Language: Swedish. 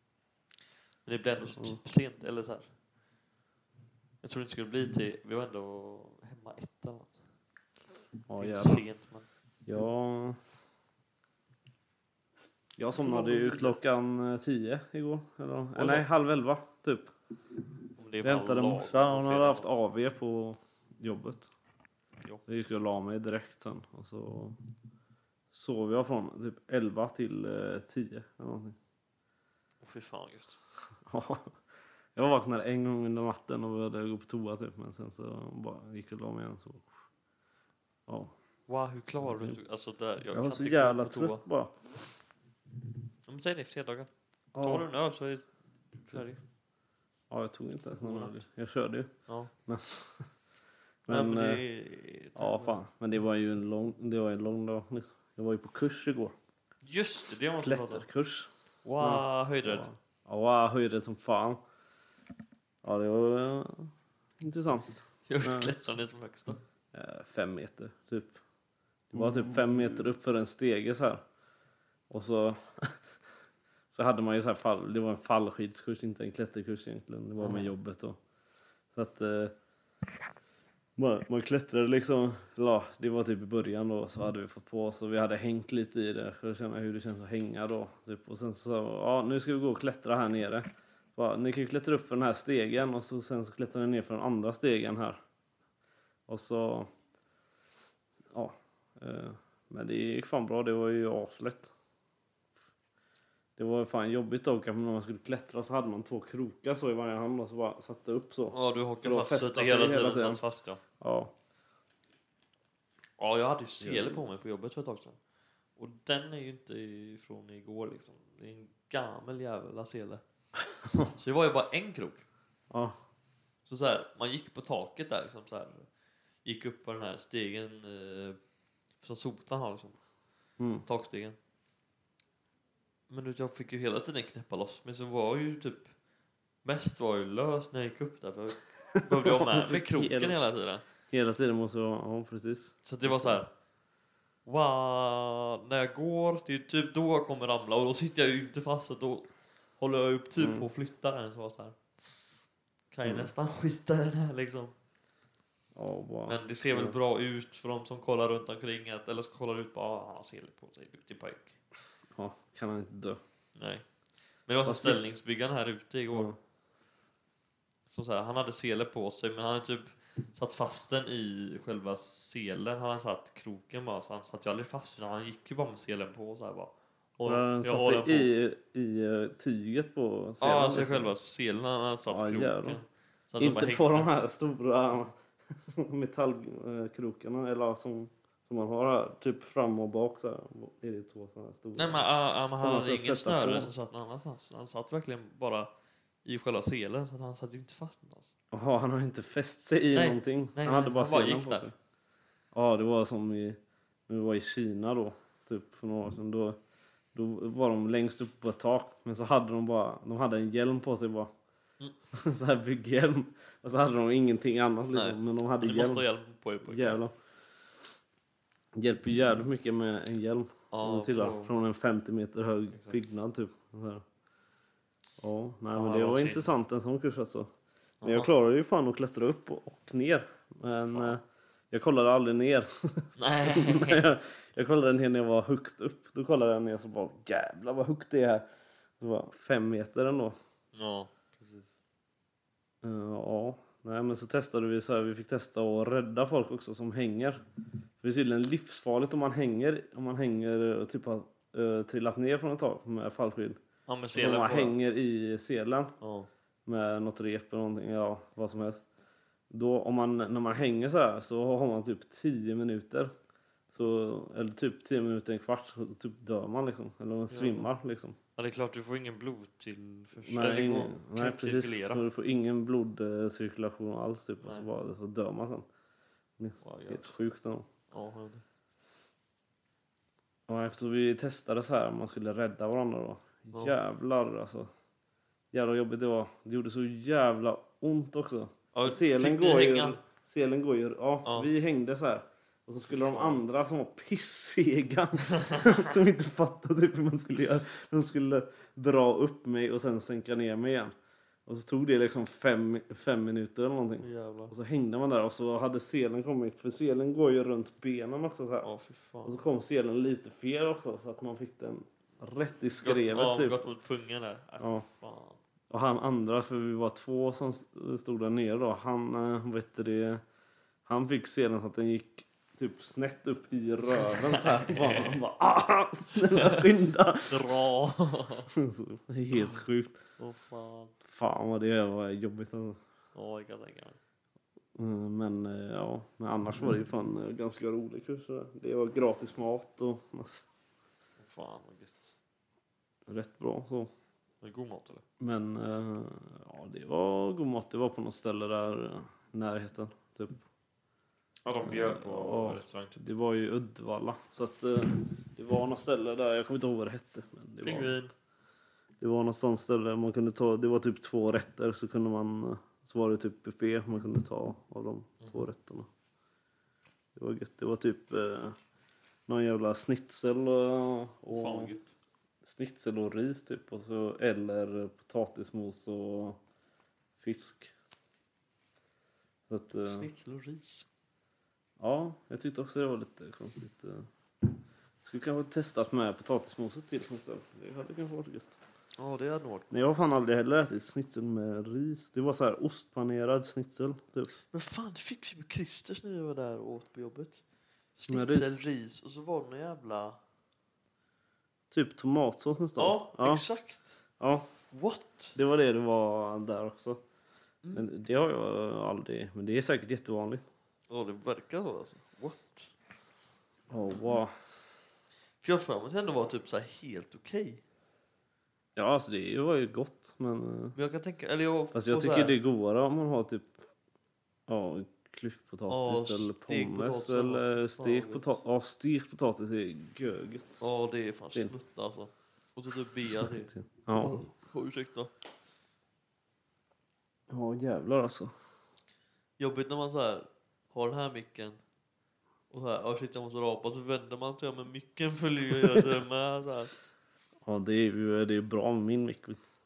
Men det blev ändå Mm. så typ sent, eller så här. Jag tror det inte skulle bli till, vi var ändå hemma ett eller något. Ja, Det är jädrar. sent, men Ja. Jag somnade ju klockan eh, tio igår. Eller, så. eh, nej, halv elva typ. om det är Jag fan hämtade lagom morsan, typ på hon fredag. hade haft AV på jobbet. Ja. Jag gick och la mig direkt sen och så sov jag från typ 11 till eh, 10 eller någonting. Åh, Fy fan just. Ja. Jag vaknade en gång under natten och började gå på toa typ men sen så bara gick jag och la mig igen. Så. Ja. Wow, hur klarar du det? Alltså där, jag, Mm. Jag, kan var så inte gå jävla på toa. trött bara. Ja, men säg det, fredagar. Tar du Ja. Typ. en öl så är det färdig. ja, jag tog inte ens någon Godnatt. öl. Jag körde ju. Ja. Men, Nej, men eh, det... ja fan, men det var ju en lång, det var ju en lång dag. liksom. Jag var ju på kurs igår. Just det, det måste vi prata om. Klätterkurs. Wow, Ja. höjdrädd. Ja, wow, höjdrädd som fan. Ja, det var eh, intressant. Ja. Jag klättrade som högst då. Eh, fem meter, typ. Det var typ fem meter upp för en stege så här. Och så, så hade man ju så här fall, det var en fallskidskurs, inte en klätterkurs egentligen. Det var med Mm. jobbet då. Så att eh, man, man klättrade liksom, eller ja, det var typ i början då, så hade vi fått på oss och vi hade hängt lite i det för att känna hur det känns att hänga då. Typ. Och sen så sa jag, ja nu ska vi gå och klättra här nere. Bara, ni kan ju klättra upp för den här stegen och så, sen så klättrar ni ner för den andra stegen här. Och så, ja. Eh, men det gick fan bra, det var ju aslätt. Det var fan jobbigt dock att när man skulle klättra så hade man två krokar så i varje hand och så bara satte upp så. Ja, du hakar Då fast så fästar att sig hela hela tiden tiden. satt fast ja. Ja. Ja, jag hade ju sele på mig på jobbet för ett tag sedan. Och den är ju inte från igår liksom. Det är en gammal jävla sele. Så det var ju bara en krok. ja. Så, så här, man gick på taket där liksom så här. Gick upp på den här stegen eh, som sotan har liksom. Mm. Takstegen. Men du vet, jag fick ju hela tiden knäppa loss mig så var ju typ Mest var ju lös när jag gick upp där för jag behövde jag ha med mig Fick kroken hela- hela tiden. Hela tiden måste jag, ja precis. Så det var så här. Wow, när jag går, det är typ då jag kommer ramla och då sitter jag ju inte fast så då håller jag upp typ Mm. på att flytta den så var så här. Kan ju Mm. nästan skita i den här liksom. Ja, bara. Men det ser väl Ja. bra ut för de som kollar runt omkring att, eller som kollar ut på, ah, han har sele på sig, duktig pojk. Ja, kan han inte dö. Nej. Men det var som Fast visst- ställningsbyggaren här ute igår. Ja. Som så här, han hade sele på sig men han hade typ satt fast den i själva selen. Han hade satt kroken bara så han satt ju aldrig fast utan han gick ju bara med selen på så här bara. Och Ja, han jag håller satte på. i, i eh, tyget på ja, scenen, alltså liksom. själva selen han hade satt Ja, kroken. jävlar. Så att de bara Inte hängde. på de här stora eh, metallkrokarna eller ja, som, som man har här, typ fram och bak så här. Är det två sådana här stora? Nej men, ah, ah, men han Som man hade ska ingen sätta snöre på. som satt någon annanstans. Han satt verkligen bara i själva selen så att han satt ju inte fast någonstans. Jaha, han har inte fäst sig i Nej, någonting. nej, han hade nej, bara han bara selen gick på där. sig. Ja, det var som i, när vi var i Kina då, typ för några år sedan. Då, då var de längst upp på ett tak, men så hade de bara, de hade en hjälm på sig bara. så här bygghjälm. Och så hade de ingenting annat liksom, Mm. Nej, men de hade Men ni måste hjälm. ha hjälm på er pojkar. Jävlar. Hjälper jävligt mycket med en hjälm. Ja, om du tittar, på- typ Från en 50 meter hög Exakt. byggnad typ. Så här. Ja, nej, Ja, men det det var var synd. intressant en sån kurs alltså. Men Ja. jag klarade ju fan att klättra upp och, och ner. Men Fan. eh, jag kollade aldrig ner. Nej. jag, jag kollade ner när jag var högt upp. Då kollade jag ner så bara jävlar vad högt det är här. Det var fem meter ändå. ja, precis. Eh, Ja, nej men så testade vi så här, vi fick testa att rädda folk också som hänger. För det är tydligen livsfarligt om man hänger, om man hänger och typ har eh, trillat ner från ett tak med fallskydd. Ja men Om selen man på. den. hänger i selen Ja. med något rep eller någonting, ja vad som helst. Då om man, när man hänger så här så har man typ 10 minuter. Så, eller typ 10 minuter, en kvart, så typ dör man liksom. Eller man svimmar liksom. ja, det är klart du får ingen blod till först. Nej, Eller ingen, går- kan nej inte precis. cirkulera. Så du får ingen blodcirkulation alls typ. Och så, Nej. bara, så dör man sen. Ja, ja. Helt sjukt ändå. Ja, jag vet. Ja, eftersom vi testade så här, man skulle rädda varandra då. Ja. Jävlar alltså. Jävlar vad jobbigt det var. Det gjorde så jävla ont också. Ja, Selen fick ni går, ju, hänga? selen går ju... Ja, Ja. vi hängde så här. Och så skulle de andra som var pissega, som inte fattade typ hur man skulle göra, de skulle dra upp mig och sen sänka ner mig igen. Och så tog det liksom fem, fem minuter eller någonting. Jävlar. Och så hängde man där och så hade selen kommit, för selen går ju runt benen också så här. Ja, fy Och så fan. kom selen lite fel också så att man fick den rätt i skrevet ja, typ. Gått mot pungen där. Äh, Ja. Fan. Och han andra, för vi var två som st- stod där nere då, han, eh, vet du det, han fick selen så att den gick typ snett upp i röven så här. bara, han bara ah, snälla skynda! Dra! Så, det är Helt sjukt. Åh fan. Fan vad det var jobbigt alltså. Ja, jag kan tänka mig. Mm, Men eh, ja, men annars var det ju fan eh, ganska rolig kurs. det där. Det var gratis mat och alltså, Åh, Fan vad gött. rätt bra så. Var det god mat eller? Men eh, ja, det var god mat. Det var på något ställe där eh, i närheten. Typ. Ja, de bjöd på Ja. restaurang typ. Det var ju Uddevalla. Så att, eh, det var något ställe där, jag kommer inte ihåg vad det hette. Men det var, Pingvin. Det var något sånt ställe man kunde ta, det var typ två rätter så kunde man, så var det typ buffé man kunde ta av de två Mm. rätterna. Det var gött, det var typ eh, någon jävla schnitzel Fan och, och vad gött. schnitzel och ris typ och så, eller potatismos och fisk. Så att, eh, Snitsel och ris. ja, jag tyckte också det var lite konstigt. eh. Skulle kanske testat med potatismoset till sånt där. Det hade kanske varit gött. Ja, det hade nog varit. Men jag har fan aldrig heller ätit schnitzel med ris. Det var så här ostpanerad schnitzel. Typ. Men fan, det fick ju Christers när jag var där och åt på jobbet. Med Snitsel, ris och så var det någon jävla... typ tomatsås nästan. Ja, ja, exakt. ja, What? det var det det var där också. Mm. Men det har jag aldrig. Men det är säkert jättevanligt. Ja, det verkar så alltså. What? Oh, wow. För jag har för mig att det ändå var typ så här helt okej. Ja, alltså det var ju gott. Men eh, Men jag kan tänka, eller jag... alltså, jag och så tycker här- det är godare om man har typ ja, klyftpotatis Ja, eller stekt pommes potatis eller något. eller Fan, stekt vad potatis. Ja, stekt potatis är göget. Ja, det är fan Det- smutt alltså. Och så typ bea till. Ja. Oh, ursäkta. ja, jävlar alltså. Jobbigt när man så här har den här micken och så här, ja shit jag måste rapa, så vänder man sig om, men micken följer ju hela tiden med så här. Ja, det är ju det är bra med min mick.